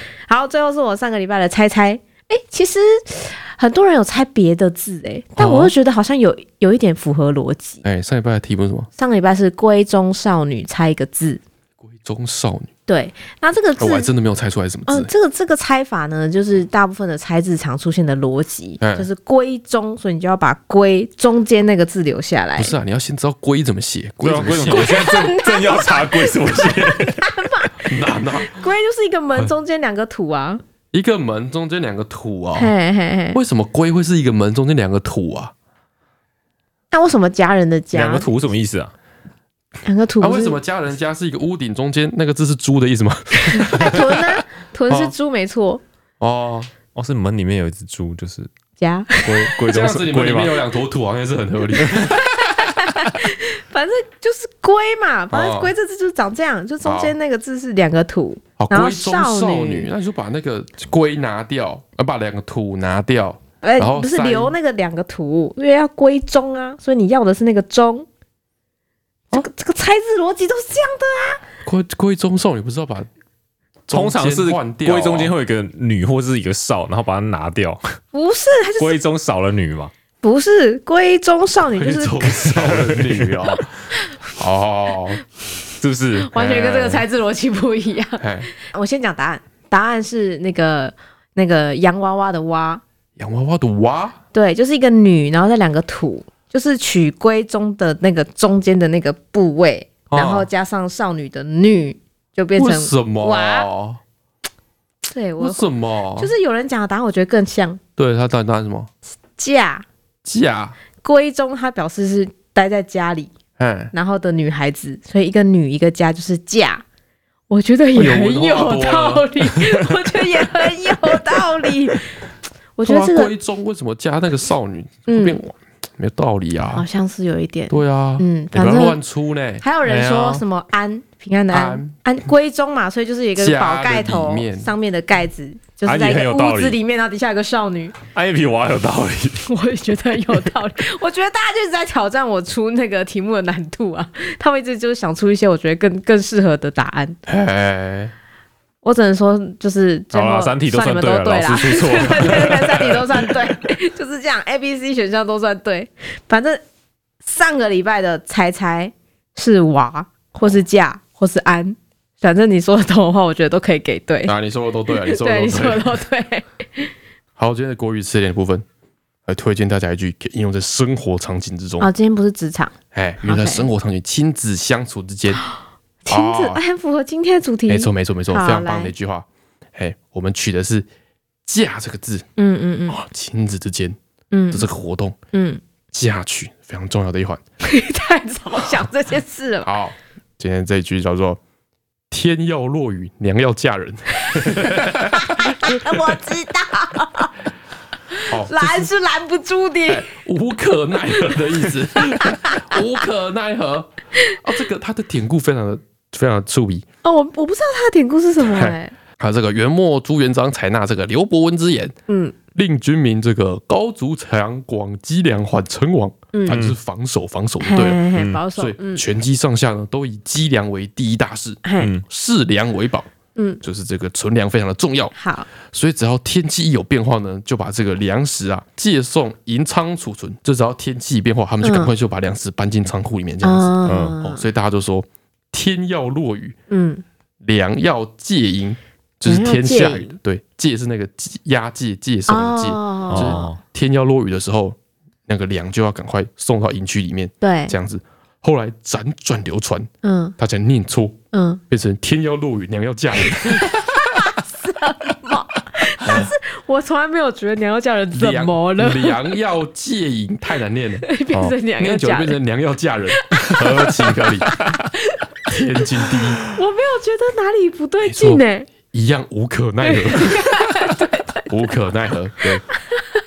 好，最后是我上个礼拜的猜猜。哎、其实很多人有猜别的字哎、但我哦又觉得好像有有一点符合逻辑。 哎、上礼拜的题目是什么？上个礼拜是闺中少女猜一个字，闺中少 女、对，那这个字哎我还真的没有猜出来是什么嗯，字、这个这个猜法呢，就是大部分的猜字常出现的逻辑，嗯就是归中，所以你就要把归中间那个字留下来不。是啊，你要先知道龟怎么写，龟龟怎怎么啊么写写？？我现在 正正要查龟怎么写，难啊！归就是一个门中间两个土啊， 一个门中间两个土啊、嘿嘿嘿。为什么龟会是一个门中间两个土啊？那为什么家人的 家两个图什么意思啊？两个土啊，不为是什么家人家是一个屋顶中间那个字是猪的意思吗？哎豚呢？ 豚是哦猪没错，哦，哦，是门里面有一只猪，就是家。龟 龟这中样子是你们龟里嘛面？有两坨土，好像也是很合理。反正就是龟嘛，反正哦龟这字就是长这样，就中间那个字是两个土，好，然后哦龟中少少女女，那你就把那个龟拿掉，啊，把两个土拿掉。哎、然后不是三留那个两个土，因为要归中啊，所以你要的是那个中。这哦个、这个猜字逻辑都是这样的，龟龟中少女不是要把通常是中间换掉哦龟中间会有一个女或是一个少，然后把它拿 掉，不是？它就是龟中少了女嘛。不是闺中少女，就 龟是中少女哦，哦，是不是？完全跟这个猜字逻辑不一样。哎，我先讲答案，答案是那个那个洋娃娃的娃，洋娃娃的娃对，就是一个女，然后再两个土，就是取闺中的那个中间的那个部位，哦然后加上少女的女，就变为成什么娃？对我为什么？就是有人讲的答案，我觉得更像对他到底答案是什么？嫁嫁，闺中，它表示是待在家里，哎，然后的女孩子，所以一个女一个家就是嫁。我觉得也哎呦很有我的话道多理， 我觉得也很有道理。 我觉对得啊这，个龟中为什么加那个少女会变嗯，娃？没有道理好啊，像是有一点，对啊，嗯，你不反要正乱出呢。还有人哎说呀什么安平安的安安闺中嘛，所以就是有一个家宝盖的头里面上面的盖子，就是安在啊也一很个有道屋子理里面，然后底下有个少女。 安一哎比娃有道理，我也觉得很有道理。我觉得大家就是在挑战我出那个题目的难度啊， 他们一直就是想出一些我觉得更更适合的答案。哎，我只能说，就是最好后啦，三题都算你们算对了，对老啦，师 出错了。对对对，三题都算对， 就是这样，A、B、C 选项都算对。反正上个礼拜的猜猜是娃，或是嫁，或是安，反正你说的懂的话，我觉得都可以给对。啊，你说的都对啊，你 说对，的你都说对的。都对。好，今天的国语词典部分，来推荐大家一句可以应用在生活场景之中。哦，今天不是职场哎，因为在 OK 啊生活场景、亲子相处之间，亲子，哦哎，很符合今天的主题。没错，没错，没错，好非常棒来的一句话。哎，我们取的是“嫁”这个字嗯嗯嗯啊，亲子之间嗯的这个活动，嗯，嫁娶非常重要的一环。太早想这件事了吧？好，今天这一句叫做“天要落雨，娘要嫁 人 我知道，”，好，这拦是拦不住的。哎无可奈何的意思， 无可奈何。哦，这个它的典故非常的非常的注意。哦，我我不知道他的典故是什么哎、还有这个元末朱元璋采纳这个刘伯温之言，嗯，令军民这个高筑墙广积粮缓称王，嗯反正就是防守防守就嘿对了。嘿嘿，嗯保守所，以嗯，全机上下呢，都以积粮为第一大事，嘿，嗯视粮为宝。嗯，就是这个存粮非常的重要，好，所以只要天气一有变化呢，就把这个粮食啊借送银仓储存。就只要天气一变化，他们就赶快就把粮食搬进仓库里面这样子。嗯哦，所以大家就说天要落雨，嗯，粮要借银，就是粮要天下借雨的，对，借是那个借押借借送的借，哦，天要落雨的时候，那个粮就要赶快送到营区里面，对，这样子。后来辗转流传，嗯大家念错，嗯，变成天要落雨，娘要嫁人。但是我从来没有觉得娘要嫁人 怎么了，良药戒瘾太难念了，变成娘要念久嫁了变人，成良药嫁人，合情合理，天经地义，我没有觉得哪里不对劲欸没呢、一样无可奈何， 无可奈何，对。